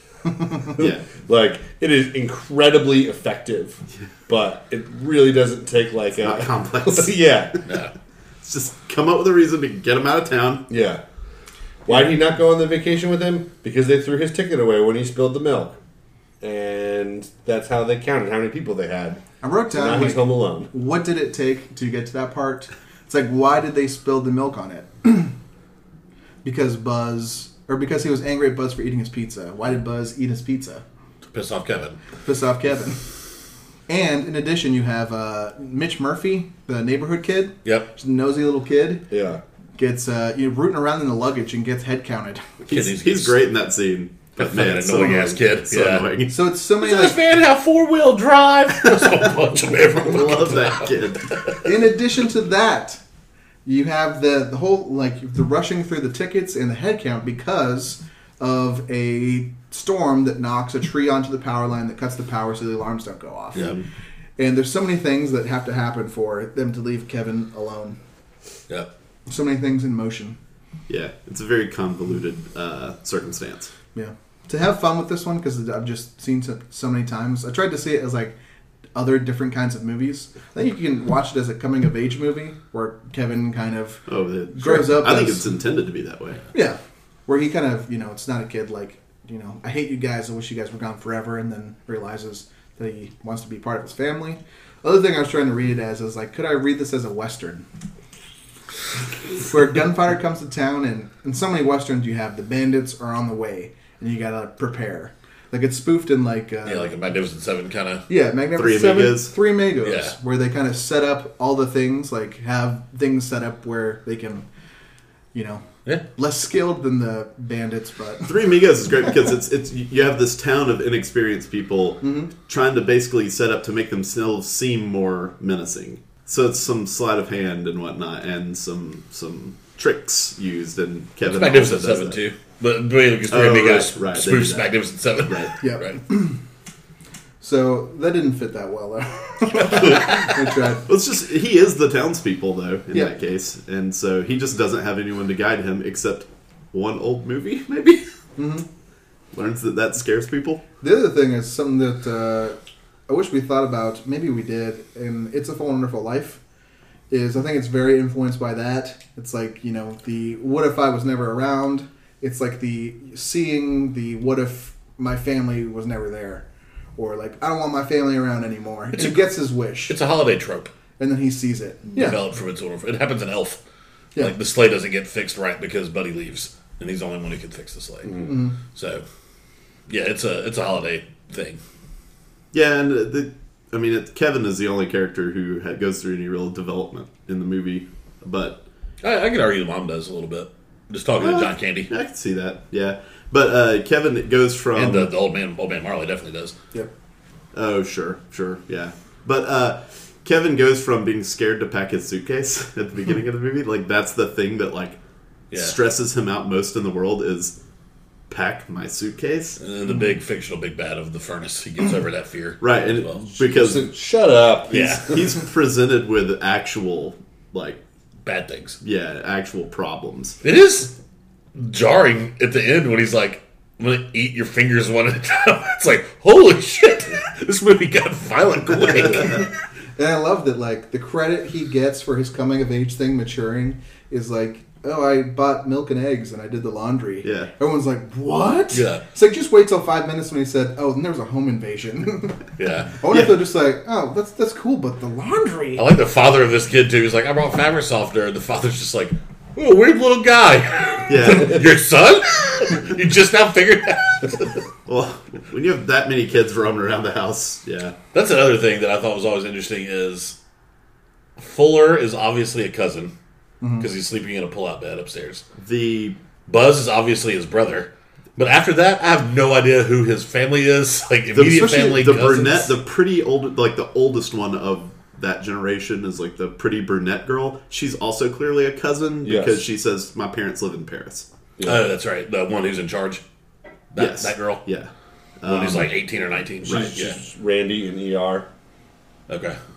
Yeah, Like it is incredibly effective, but it really doesn't take like a not complex. yeah, Yeah. it's just come up with a reason to get him out of town. yeah. Why did he not go on the vacation with him? Because they threw his ticket away when he spilled the milk, and that's how they counted how many people they had. I wrote So now down he's like, home alone. what did it take to get to that part? It's like why did they spill the milk on it? because Buzz or because he was angry at Buzz for eating his pizza. Why did Buzz eat his pizza? To piss off Kevin. piss off Kevin. And in addition, you have uh, Mitch Murphy, the neighborhood kid, Yep. just a nosy little kid, Yeah, gets uh, you know, rooting around in the luggage and gets head counted. He's, Kidneys he's gets- great in that scene. But Fucking man, it's so annoying ass annoying. kid. It's So Yeah. annoying. So it's so many Does like. man have four wheel drive? Just a bunch of I everyone. love that kid. In addition to that, you have the the whole like the rushing through the tickets and the head count because of a storm that knocks a tree onto the power line that cuts the power so the alarms don't go off. Yeah. And there's so many things that have to happen for them to leave Kevin alone. Yep. So many things in motion. Yeah, it's a very convoluted uh, circumstance. Yeah. To have fun with this one because I've just seen so, so many times. I tried to see it as like other different kinds of movies. I think you can watch it as a coming of age movie where Kevin kind of Oh, it Grows up I think as- it's intended to be that way. yeah, where he kind of you know it's not a kid like you know I hate you guys. I wish you guys were gone forever, and then realizes that he wants to be part of his family. Other thing I was trying to read it as is like, could I read this as a western? Where a gunfighter comes to town, and in so many westerns, you have the bandits are on the way, and you gotta prepare. Like it's spoofed in like uh, Yeah, like a Magnificent Seven kind of. yeah, Magnificent Three Seven, Amigos. Three Amigos, Yeah. where they kind of set up all the things, like have things set up where they can, you know, Yeah. less skilled than the bandits, but Three Amigos is great because it's it's you have this town of inexperienced people Mm-hmm. trying to basically set up to make themselves seem more menacing. So it's some sleight of hand and whatnot, and some some tricks used. And Kevin It's Magnificent also does Seven that. too. But really, because Oh, Three Amigos right, right, they do spoofs that. Magnificent Seven. Right. Yeah. Right. so that didn't fit that well though. I tried. Well, it's just he is the townspeople though in Yeah. that case, and so he just doesn't have anyone to guide him except one old movie maybe. Learns that that scares people. The other thing is something that uh, I wish we thought about. Maybe we did. And it's a wonderful life. Is I think it's very influenced by that. It's like you know the what if I was never around. It's like the seeing the what if my family was never there, or like I don't want my family around anymore. He gets his wish, It's a holiday trope and then he sees it. Yeah, developed from its older. It happens in Elf. Yeah. Like the sleigh doesn't get fixed right because Buddy leaves, and he's the only one who can fix the sleigh. Mm-hmm. So, yeah, it's a it's a holiday thing. Yeah, and the, I mean it, Kevin is the only character who ha goes through any real development in the movie, but I, I could argue the mom does a little bit. Just talking Uh, to John Candy I can see that. Yeah, but uh, Kevin it goes from and the, the old man old man Marley definitely does. yeah. oh sure sure yeah, but uh, Kevin goes from being scared to pack his suitcase at the beginning of the movie. Like that's the thing that like Yeah. stresses him out most in the world is pack my suitcase. And then the big fictional big bad of the furnace. He gets over that fear. mm-hmm. Right, and as well. because So, shut up. Yeah. he's presented with actual like bad things. yeah actual problems. It is jarring at the end when he's like, "I'm gonna eat your fingers one at a time." It's like, holy shit, this movie got violent quick. And I love that like the credit he gets for his coming of age thing maturing is like oh, I bought milk and eggs and I did the laundry. Yeah. Everyone's like, what? Yeah. It's like, just wait till five minutes when he said, oh, and there was a home invasion. Yeah. I wonder Yeah. if they're just like, oh, that's that's cool, but the laundry. I like the father of this kid too. He's like, I brought Fabric Softener, and the father's just like, oh, weird little guy. Yeah. Your son? you just now figured out. well, when you have that many kids roaming around the house, yeah. That's another thing that I thought was always interesting is Fuller is obviously a cousin because he's sleeping in a pull-out bed upstairs. The Buzz is obviously his brother. But after that, I have no idea who his family is. Like the, immediate family, especially the cousins. brunette, the pretty old, like the oldest one of that generation is like the pretty brunette girl. She's also clearly a cousin Yes. because she says my parents live in Paris. Oh, that's right. The one who's in charge. That, yes, that girl. Yeah, um, The one who's like eighteen or nineteen. She's, Right. Yeah. she's Randy in ER. Okay.